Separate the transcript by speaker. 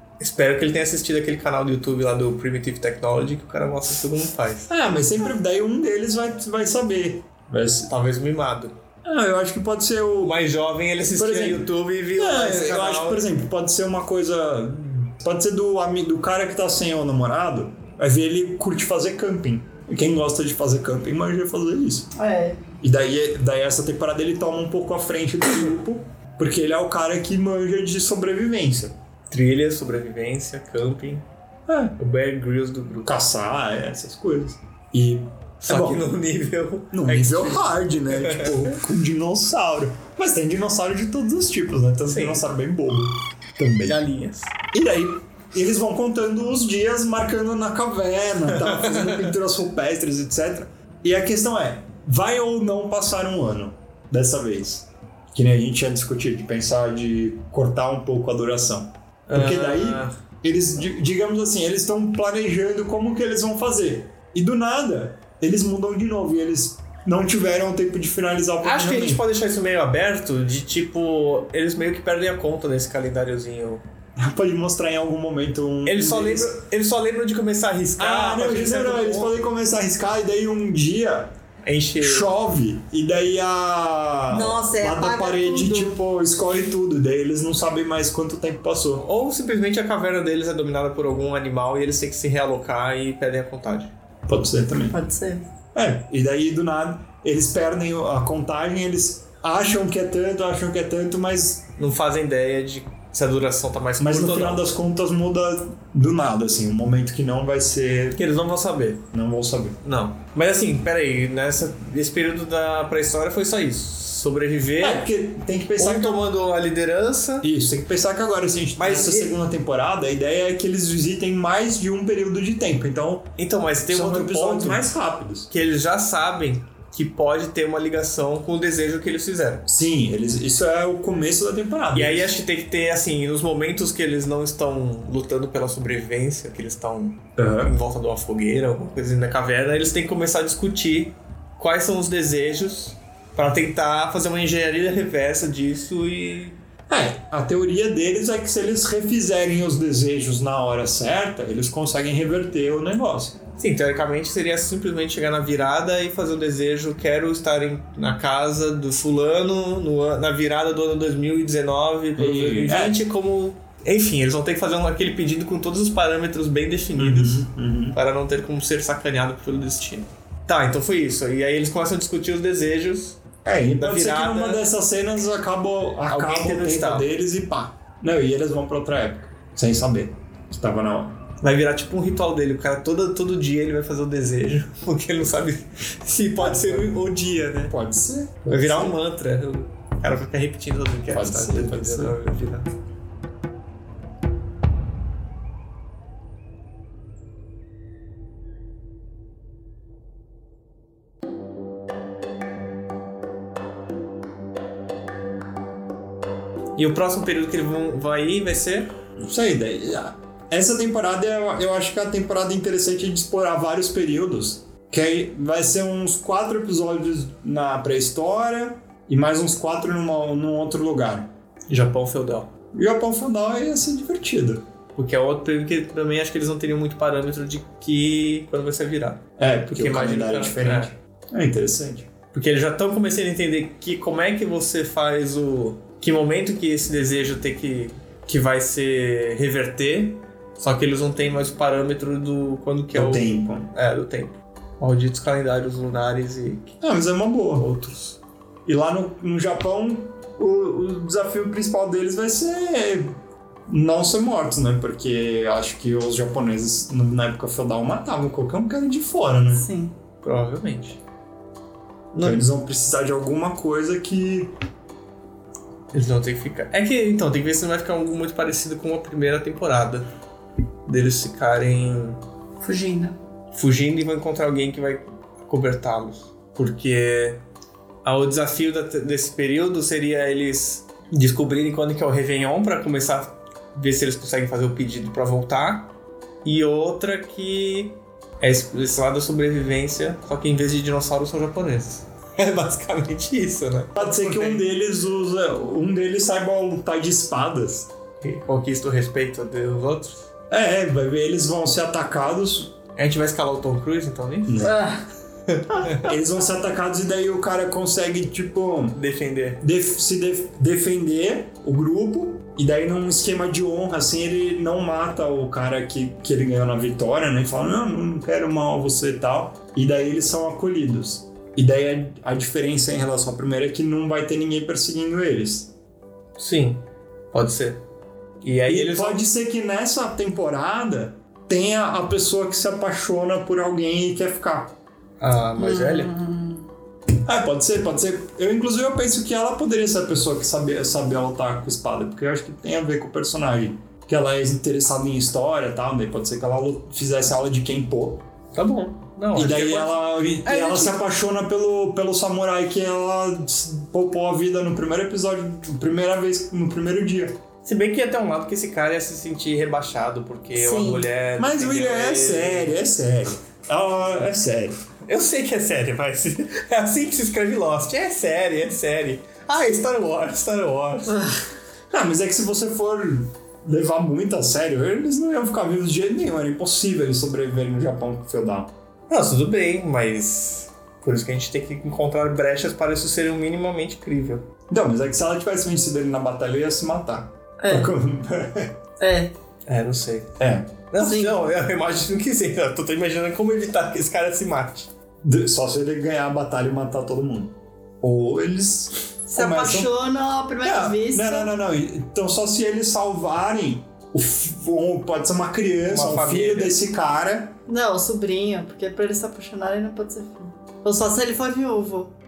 Speaker 1: Espero que ele tenha assistido aquele canal do YouTube lá do Primitive Technology que o cara mostra que todo mundo faz.
Speaker 2: É, mas sempre daí um deles vai, vai saber. Vai se-
Speaker 1: Talvez o mimado.
Speaker 2: Ah, eu acho que pode ser
Speaker 1: O
Speaker 2: o.
Speaker 1: mais jovem ele assistia
Speaker 2: exemplo.
Speaker 1: YouTube e viu lá
Speaker 2: Não,
Speaker 1: esse
Speaker 2: eu
Speaker 1: canal.
Speaker 2: acho que, por exemplo, pode ser uma coisa. Pode ser do, ami- do cara que tá sem o namorado, vai ver ele curte fazer camping. E Quem gosta de fazer camping, mas vai fazer isso.
Speaker 3: É.
Speaker 2: E daí, daí essa temporada ele toma um pouco à frente do grupo, porque ele é o cara que manja de sobrevivência.
Speaker 1: Trilha, sobrevivência, camping,
Speaker 2: É,
Speaker 1: o Bear Grylls do grupo.
Speaker 2: caçar, é, essas coisas. E
Speaker 1: Só
Speaker 2: é bom.
Speaker 1: que no nível.
Speaker 2: No
Speaker 1: é
Speaker 2: nível hard, né? Tipo, com dinossauro. Mas tem dinossauro de todos os tipos, né? Tem um
Speaker 1: Sim.
Speaker 2: dinossauro bem bobo também.
Speaker 1: galinhas.
Speaker 2: E daí, eles vão contando os dias, marcando na caverna, tá? fazendo pinturas rupestres, etc. E a questão é, vai ou não passar um ano dessa vez? Que nem a gente tinha discutido, de pensar de cortar um pouco a duração. Porque daí,
Speaker 1: Ah,
Speaker 2: eles, di- digamos assim, eles estão planejando como que eles vão fazer. E do nada, eles mudam de novo e eles não tiveram tempo de finalizar o
Speaker 1: Ah, Acho que a gente
Speaker 2: planejamento.
Speaker 1: pode deixar isso meio aberto de tipo. Eles meio que perdem a conta desse calendáriozinho.
Speaker 2: pode mostrar em algum momento um.
Speaker 1: Eles só,
Speaker 2: deles.
Speaker 1: lembram, eles só lembram de começar a riscar.
Speaker 2: Ah,
Speaker 1: mas
Speaker 2: não,
Speaker 1: eles
Speaker 2: não, não,
Speaker 1: lembram
Speaker 2: eles
Speaker 1: do-
Speaker 2: podem começar a arriscar e daí um dia
Speaker 1: Enche.
Speaker 2: chove e daí a
Speaker 3: Nossa, é,
Speaker 2: lá da
Speaker 3: apaga
Speaker 2: parede
Speaker 3: tudo.
Speaker 2: tipo escorre tudo, daí eles não sabem mais quanto tempo passou.
Speaker 1: Ou simplesmente a caverna deles é dominada por algum animal e eles têm que se realocar e perdem a contagem.
Speaker 2: Pode ser também.
Speaker 3: Pode ser.
Speaker 2: É, e daí do nada eles perdem a contagem, eles acham que é tanto, acham que é tanto, mas
Speaker 1: Não fazem ideia de se a duração tá mais
Speaker 2: mas
Speaker 1: curta
Speaker 2: no
Speaker 1: ou
Speaker 2: final
Speaker 1: não.
Speaker 2: das contas muda do nada assim, um momento que não vai ser,
Speaker 1: Que eles não vão saber.
Speaker 2: não vou saber.
Speaker 1: Não. Mas assim, peraí, nessa, esse período da pré-história foi só isso. Sobreviver,
Speaker 2: É, porque tem que pensar
Speaker 1: um
Speaker 2: que
Speaker 1: tomando a liderança.
Speaker 2: Isso, tem que pensar que agora, assim,
Speaker 1: Mas
Speaker 2: nessa
Speaker 1: e-
Speaker 2: segunda temporada, a ideia é que eles visitem mais de um período de tempo. Então,
Speaker 1: Então, mas tem um
Speaker 2: são
Speaker 1: outro
Speaker 2: episódios
Speaker 1: ponto
Speaker 2: mais rápidos.
Speaker 1: que eles já sabem que pode ter uma ligação com o desejo que eles fizeram.
Speaker 2: Sim, eles, isso é o começo da temporada.
Speaker 1: E aí acho que tem que ter, assim, nos momentos que eles não estão lutando pela sobrevivência, que eles estão
Speaker 2: Aham.
Speaker 1: em volta de uma fogueira, alguma coisa assim, na caverna, eles têm que começar a discutir quais são os desejos para tentar fazer uma engenharia reversa disso e.
Speaker 2: É, a teoria deles é que se eles refizerem os desejos na hora certa, eles conseguem reverter o negócio.
Speaker 1: Sim, teoricamente seria simplesmente chegar na virada e fazer o desejo: quero estar em- na casa do fulano no an- na virada do ano 2019 para
Speaker 2: E-
Speaker 1: 2020, como. Enfim, eles vão ter que fazer um- aquele pedido com todos os parâmetros bem
Speaker 2: Uhum.
Speaker 1: definidos. para não ter como ser sacaneado pelo destino. Tá, então foi isso. E aí eles começam a discutir os desejos.
Speaker 2: É, e
Speaker 1: Da
Speaker 2: pode ser que
Speaker 1: virada-
Speaker 2: numa dessas cenas acaba, acaba o
Speaker 1: teve um
Speaker 2: tempo
Speaker 1: estalo.
Speaker 2: deles e pá. Não, e eles vão pra outra época, sem saber que tava na hora.
Speaker 1: Vai virar tipo um ritual dele. O cara todo, todo dia ele vai fazer o desejo. Porque ele não sabe se pode ser o, o dia, né?
Speaker 2: Pode ser.
Speaker 1: Vai virar um mantra. O cara vai ficar repetindo todo dia.
Speaker 2: Pode ser, pode ser.
Speaker 1: E o próximo período que ele vão- vai ir vai ser?
Speaker 2: Não sei, daí. ah, Essa temporada eu, eu acho que é a temporada interessante de explorar vários períodos. Que aí vai ser uns quatro episódios na pré-história e mais uns quatro numa, num outro lugar.
Speaker 1: Japão feudal.
Speaker 2: E o Japão Fundal ia ser divertido.
Speaker 1: Porque é outro período que também acho que eles não teriam muito parâmetro de que quando vai ser virado.
Speaker 2: É, porque,
Speaker 1: Porque
Speaker 2: o
Speaker 1: imagina
Speaker 2: calendário é
Speaker 1: que era-
Speaker 2: diferente. É, interessante.
Speaker 1: Porque eles já estão começando a entender que como é que você faz o. Que momento que esse desejo tem que. que vai ser reverter. Só que eles não têm mais o parâmetro do quando que
Speaker 2: Que é
Speaker 1: é o.
Speaker 2: tempo.
Speaker 1: É, do tempo. Malditos calendários lunares e
Speaker 2: Ah, mas é uma boa.
Speaker 1: outros.
Speaker 2: E lá no, no Japão, o, o desafio principal deles vai ser não ser mortos, né? Porque acho que os japoneses, no- na época feudal, matavam qualquer um cara de fora, né?
Speaker 3: Sim.
Speaker 1: Provavelmente.
Speaker 2: Então
Speaker 1: Não.
Speaker 2: eles vão precisar de alguma coisa que.
Speaker 1: Eles não têm que ficar. É que então, tem que ver se não vai ficar algo muito parecido com a primeira temporada. Deles ficarem
Speaker 3: Fugindo.
Speaker 1: fugindo e vão encontrar alguém que vai cobertá-los. Porque ah, o desafio da- desse período seria eles descobrirem quando que é o Réveillon para começar a ver se eles conseguem fazer o pedido para voltar. E outra que é esse, esse lado da sobrevivência, só que em vez de dinossauros são japoneses. É basicamente isso, né?
Speaker 2: Pode ser que um deles usa. Um deles saiba lutar de espadas.
Speaker 1: Que Conquista o respeito dos outros.
Speaker 2: É, é, vai ver, eles vão ser atacados.
Speaker 1: A gente vai escalar o Tom Cruise, então, nem
Speaker 3: Ah,
Speaker 2: Eles vão ser atacados e daí o cara consegue, tipo.
Speaker 1: defender.
Speaker 2: def- se def- defender o grupo e daí num esquema de honra assim ele não mata o cara que, que ele ganhou na vitória né e fala não não quero mal a você e tal e daí eles são acolhidos e daí a, a diferença em relação à primeira é que não vai ter ninguém perseguindo eles
Speaker 1: Sim, pode ser. E aí
Speaker 2: E
Speaker 1: eles
Speaker 2: pode ser que nessa temporada tenha a pessoa que se apaixona por alguém e quer ficar.
Speaker 1: vão... A mais velha?
Speaker 2: Ah, pode ser, pode ser. Eu, inclusive, eu penso que ela poderia ser a pessoa que sabia, sabia lutar com espada, porque eu acho que tem a ver com o personagem. Porque ela é interessada em história e tal, daí pode ser que ela lu- fizesse aula de Kenpo.
Speaker 1: Tá bom. Não,
Speaker 2: e
Speaker 1: acho
Speaker 2: daí
Speaker 1: que pode-
Speaker 2: ela, e
Speaker 1: É,
Speaker 2: ela
Speaker 1: gente.
Speaker 2: se apaixona pelo, pelo samurai que ela s- poupou a vida no primeiro episódio, na primeira vez, no primeiro dia.
Speaker 1: Se bem que ia ter um lado que esse cara ia se sentir rebaixado, porque uma
Speaker 3: Sim.
Speaker 1: mulher.
Speaker 2: Mas,
Speaker 1: defendeu
Speaker 2: William, é
Speaker 1: ele.
Speaker 2: sério, é sério. Ah, é sério.
Speaker 1: Eu sei que é sério, mas é assim que se escreve Lost. É série, é série. Ah, é Star Wars, Star Wars.
Speaker 2: Ah, mas é que se você for levar muito a sério, eles não iam ficar vivos de jeito nenhum. Era impossível eles sobreviverem no Japão feudal.
Speaker 1: Não, tudo bem, mas. Por isso que a gente tem que encontrar brechas para isso ser um minimamente crível.
Speaker 2: Não, mas é que se ela tivesse vencido ele na batalha, ia se matar.
Speaker 3: É. É.
Speaker 1: É, não sei.
Speaker 2: é.
Speaker 1: Não,
Speaker 3: Sim.
Speaker 1: não, eu imagino que sim. Eu tô tô imaginando como evitar que esse cara se mate.
Speaker 2: De- Só se ele ganhar a batalha e matar todo mundo. Ou eles.
Speaker 3: Se
Speaker 2: começam-
Speaker 3: apaixona à primeira
Speaker 2: Não,
Speaker 3: vista.
Speaker 2: Não, não, não, não. Então só se eles salvarem. O fi- um- pode ser uma criança,
Speaker 1: Uma
Speaker 2: um
Speaker 1: família.
Speaker 2: filho desse cara.
Speaker 3: Não, o sobrinho, porque pra ele se apaixonar ele não pode ser filho. Ou só se ele for viúvo.